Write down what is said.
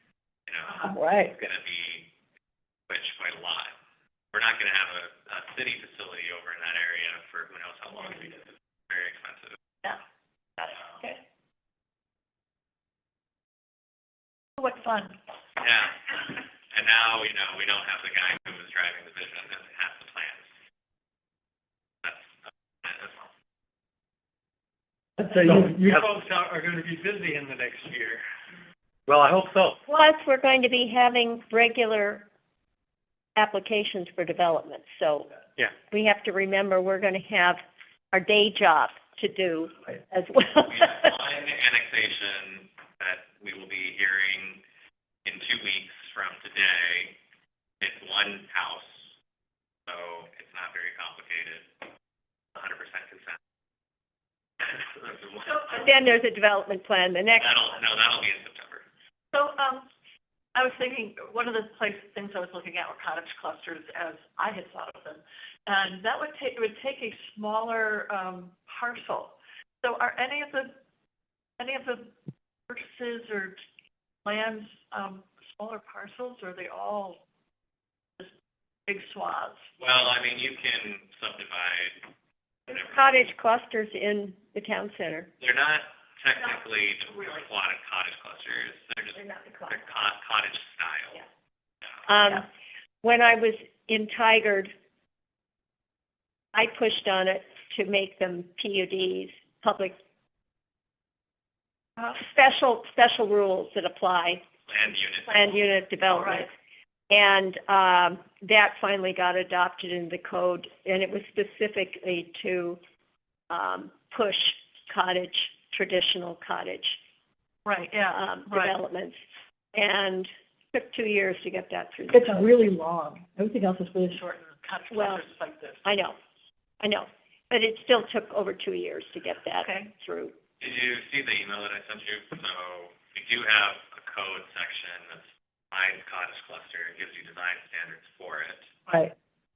you know, Uh-huh. Right. it's gonna be switched quite a lot. We're not gonna have a, a city facility over in that area for who knows how long, because it's very expensive. Yeah. Got it. Um, Okay. What fun. Yeah, and now, you know, we don't have the guy who was driving the vision and has the plans. That's, that's all. So you, You folks are, are gonna be busy in the next year. Well, I hope so. Plus, we're going to be having regular applications for development, so. Yeah. We have to remember, we're gonna have our day job to do as well. We have one annexation that we will be hearing in two weeks from today. It's one house, so it's not very complicated. hundred percent consent. That's the one. And Then there's a development plan, the next, That'll, no, that'll be in September. So, um, I was thinking, one of the place, things I was looking at were cottage clusters as I had thought of them. And that would take, it would take a smaller, um, parcel. So are any of the, any of the purchases or lands, um, smaller parcels, or are they all just big swaths? Well, I mean, you can subdivide whatever. cottage clusters in the town center. They're not technically really. aquatic cottage clusters, they're just, not the they're co- cottage style. Yeah. Yeah. Um, when I was in Tigard, I pushed on it to make them PUDs, public, Uh, special, special rules that apply Land unit. planned unit development. Right. And, um, that finally got adopted in the code, and it was specifically to, um, push cottage, traditional cottage, Right, yeah, um, Right. developments. And took two years to get that through. it's really long. Everything else is really short. short and cottage Well- clusters like this. I know, I know, but it still took over two years to get that Okay, through. Did you see the email that I sent you? So we do have a code section that's defines cottage cluster and gives you design standards for it. Right.